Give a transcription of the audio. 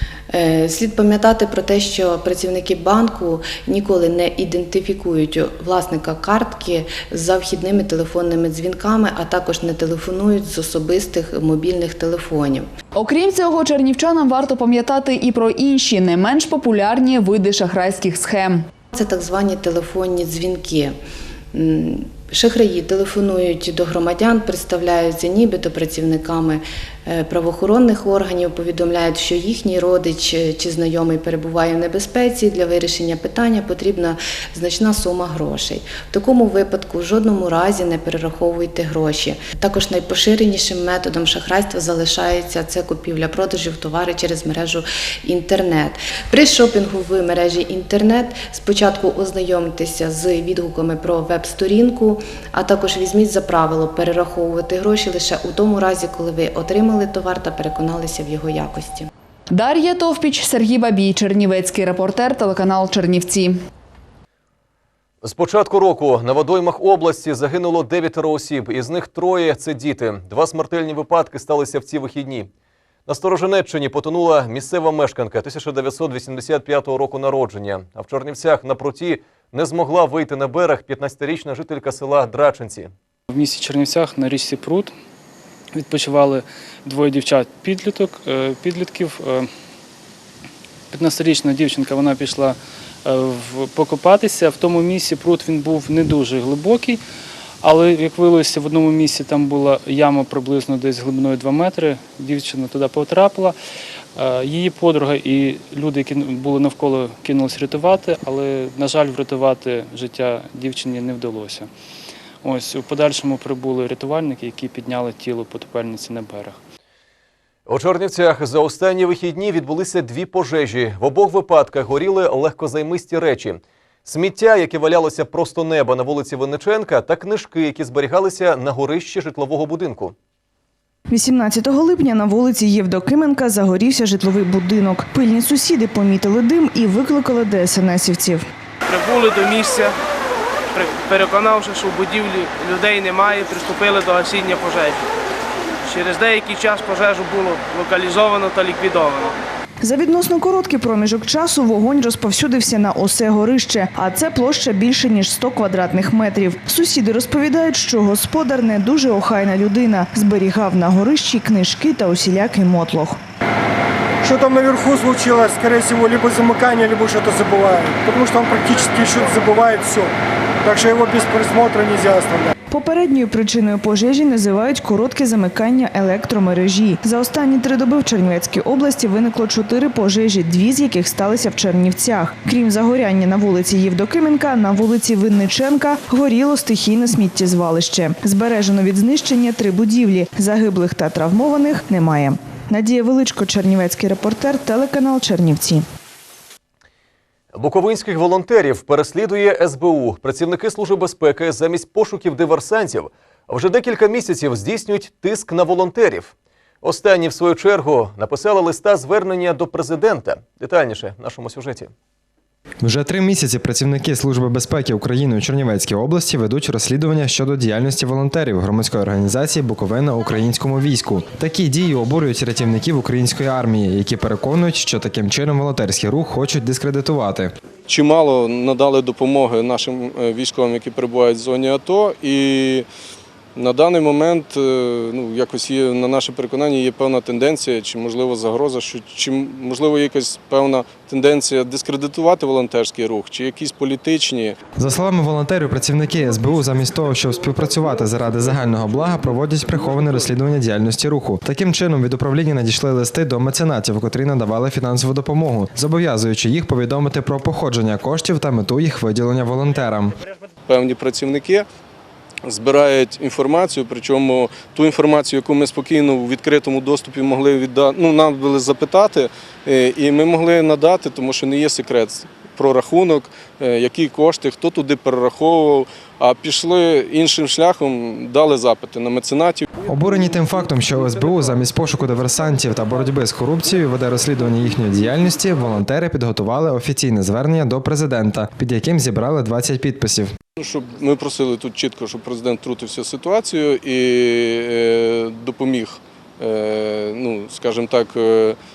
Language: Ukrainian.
Е, Слід пам'ятати про те, що працівники банку ніколи не ідентифікують власника картки за вхідними телефонними дзвінками, а також не телефонують з особистих мобільних телефонів. Окрім цього, чернівчанам варто пам'ятати і про інші не менш популярні види шахрайських схем. Це так звані телефонні дзвінки. Шахраї телефонують до громадян, представляються нібито працівниками правоохоронних органів, повідомляють, що їхній родич е, чи знайомий перебуває в небезпеці. Для вирішення питання потрібна значна сума грошей. В такому випадку в жодному разі не перераховуйте гроші. Також найпоширенішим методом шахрайства залишається це купівля продажів товари через мережу інтернет. При шопінгу в мережі інтернет спочатку ознайомтеся з відгуками про веб-сторінку, а також візьміть за правило перераховувати гроші лише у тому разі, коли ви отримали товар та переконалися в його якості. Дар'я Товпіч, Сергій Бабій, Чернівецький репортер, телеканал Чернівці. З початку року на водоймах області загинуло дев'ятеро осіб, із них троє це діти. Два смертельні випадки сталися в ці вихідні. На Стороженеччині потонула місцева мешканка 1985 року народження. А в Чернівцях на пруті не змогла вийти на берег 15-річна жителька села Драченці. В місті Чернівцях на річці Прут відпочивали двоє дівчат е, підлітків. Е, 15-річна дівчинка вона пішла е, покопатися. В тому місці пруд він був не дуже глибокий, але як виявилося, в одному місці там була яма приблизно десь глибиною 2 метри. Дівчина туди потрапила. Е, Її подруга і люди, які були навколо, кинулись рятувати, але, на жаль, врятувати життя дівчині не вдалося. Ось у подальшому прибули рятувальники, які підняли тіло потопельниці на берег. У Чернівцях за останні вихідні відбулися дві пожежі. В обох випадках горіли легкозаймисті речі. Сміття, яке валялося просто неба на вулиці Винниченка, та книжки, які зберігалися на горищі житлового будинку. 18 липня на вулиці Євдокименка загорівся житловий будинок. Пильні сусіди помітили дим і викликали ДСНСівців. Прибули до місця, переконавши, що в будівлі людей немає, приступили до гасіння пожежі. Через деякий час пожежу було локалізовано та ліквідовано. За відносно короткий проміжок часу вогонь розповсюдився на осе горище, а це площа більше ніж 100 квадратних метрів. Сусіди розповідають, що господар не дуже охайна людина, зберігав на горищі книжки та усілякий мотлох. Що там наверху случилось, скорее всего, либо замыкание, либо что-то забывают. Потому что он практически еще все. Так что его без присмотра нельзя оставлять. Попередньою причиною пожежі називають коротке замикання електромережі. За останні три доби в Чернівецькій області виникло чотири пожежі, дві з яких сталися в Чернівцях. Крім загоряння на вулиці Євдокименка, на вулиці Винниченка горіло стихійне сміттєзвалище. Збережено від знищення три будівлі. Загиблих та травмованих немає. Надія Величко, Чернівецький репортер, телеканал Чернівці. Буковинських волонтерів переслідує СБУ. Працівники Служби безпеки замість пошуків диверсантів вже декілька місяців здійснюють тиск на волонтерів. Останні, в свою чергу, написали листа звернення до президента. Детальніше в нашому сюжеті. Вже три місяці працівники Служби безпеки України у Чернівецькій області ведуть розслідування щодо діяльності волонтерів громадської організації Буковина українському війську. Такі дії обурюють рятівників української армії, які переконують, що таким чином волонтерський рух хочуть дискредитувати. чимало надали допомоги нашим е, військовим, які перебувають в зоні АТО. І на даний момент, е, ну, якось є, на наше переконання, є певна тенденція, чи можливо загроза, що чи можливо є якась певна тенденція дискредитувати волонтерський рух, чи якісь політичні. За словами волонтерів, працівники СБУ замість того, щоб співпрацювати заради загального блага, проводять приховане розслідування діяльності руху. Таким чином від управління надійшли листи до меценатів, котрі надавали фінансову допомогу, зобов'язуючи їх повідомити про походження коштів та мету їх виділення волонтерам. певні працівники збирають інформацію, причому ту інформацію, яку ми спокійно в відкритому доступі могли віддати, ну, нам були запитати, е, і ми могли надати, тому що не є секрет про рахунок, е, які кошти, хто туди перераховував. А пішли іншим шляхом, дали запити на меценатів. Обурені тим фактом, що СБУ замість пошуку диверсантів та боротьби з корупцією веде розслідування їхньої діяльності, волонтери підготували офіційне звернення до президента, під яким зібрали 20 підписів. Ну, Щоб ми просили тут чітко, щоб президент втрутився ситуацію і е, допоміг, е, ну, скажімо так, е,